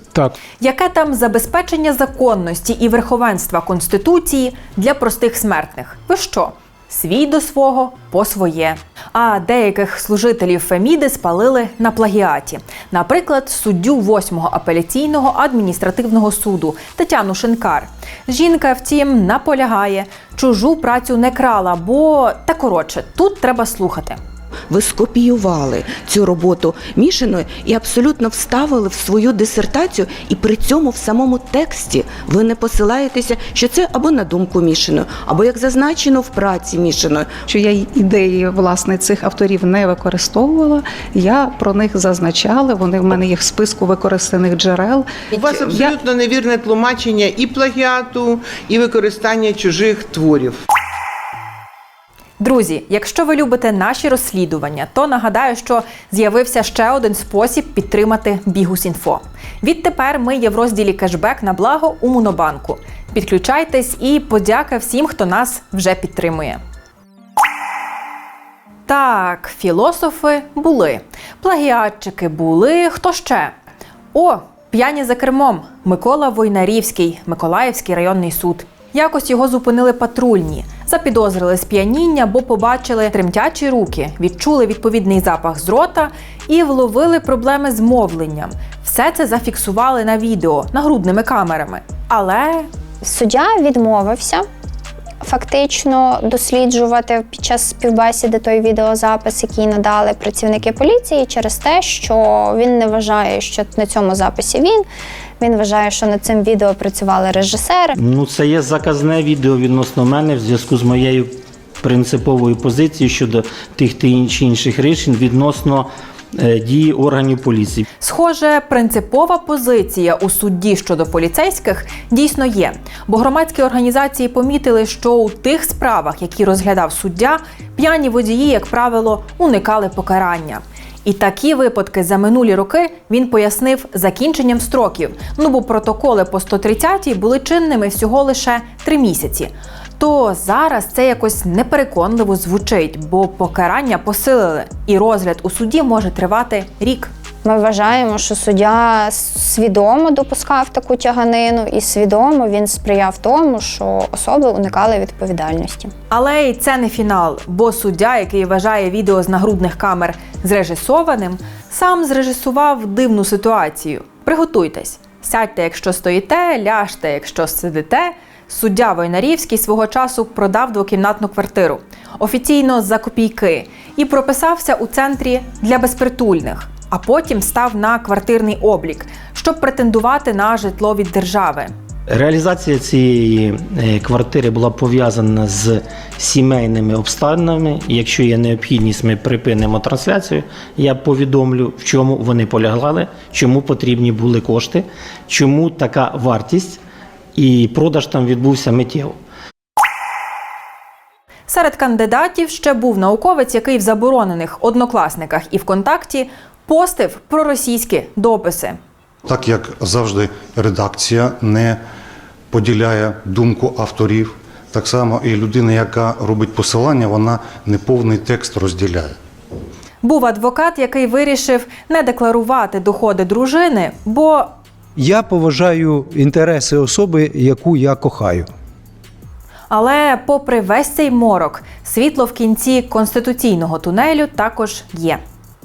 Так. Яке там забезпечення законності і верховенства Конституції для простих смертних? Ви що? Свій до свого по своє. А деяких служителів Феміди спалили на плагіаті. Наприклад, суддю 8-го апеляційного адміністративного суду Тетяну Шинкар. Жінка, втім, наполягає, чужу працю не крала, бо та коротше, тут треба слухати. Ви скопіювали цю роботу Мішиної і абсолютно вставили в свою дисертацію, і при цьому в самому тексті ви не посилаєтеся, що це або на думку Мішиної, або як зазначено в праці Мішиної. Що я ідеї власне цих авторів не використовувала. Я про них зазначала. Вони в мене є в списку використаних джерел. У вас абсолютно невірне тлумачення і плагіату, і використання чужих творів. Друзі, якщо ви любите наші розслідування, то нагадаю, що з'явився ще один спосіб підтримати Бігус.Інфо. Відтепер ми є в розділі кешбек на благо у Монобанку. Підключайтесь і подяка всім, хто нас вже підтримує. Так, філософи були, плагіатчики були. Хто ще? О, п'яні за кермом. Микола Войнарівський, Миколаївський районний суд. Якось його зупинили патрульні, запідозрили сп'яніння, бо побачили тремтячі руки, відчули відповідний запах з рота і вловили проблеми з мовленням. Все це зафіксували на відео нагрудними камерами. Але Суддя відмовився фактично досліджувати під час співбесіди той відеозапис, який надали працівники поліції, через те, що він не вважає, що на цьому записі він. Він вважає, що над цим відео працювали режисери. Ну, це є заказне відео відносно мене в зв'язку з моєю принциповою позицією щодо тих інші інших рішень відносно дії органів поліції. Схоже, принципова позиція у судді щодо поліцейських дійсно є, бо громадські організації помітили, що у тих справах, які розглядав суддя, п'яні водії, як правило, уникали покарання. І такі випадки за минулі роки він пояснив закінченням строків. Ну бо протоколи по 130 були чинними всього лише три місяці. То зараз це якось непереконливо звучить, бо покарання посилили, і розгляд у суді може тривати рік. Ми вважаємо, що суддя свідомо допускав таку тяганину, і свідомо він сприяв тому, що особи уникали відповідальності. Але й це не фінал, бо суддя, який вважає відео з нагрудних камер зрежисованим, сам зрежисував дивну ситуацію. Приготуйтесь, сядьте, якщо стоїте, ляжте, якщо сидите. Суддя Войнарівський свого часу продав двокімнатну квартиру офіційно за копійки і прописався у центрі для безпритульних, а потім став на квартирний облік, щоб претендувати на житло від держави. Реалізація цієї е, квартири була пов'язана з сімейними обставинами. Якщо є необхідність, ми припинимо трансляцію. Я повідомлю, в чому вони полягали, чому потрібні були кошти, чому така вартість, і продаж там відбувся миттєво. Серед кандидатів ще був науковець, який в заборонених однокласниках і ВКонтакті постив проросійські дописи. Так як завжди редакція не поділяє думку авторів, так само і людина, яка робить посилання, вона не повний текст розділяє. Був адвокат, який вирішив не декларувати доходи дружини, бо Я поважаю інтереси особи, яку я кохаю. але, попри весь цей морок, світло в кінці конституційного тунелю також є.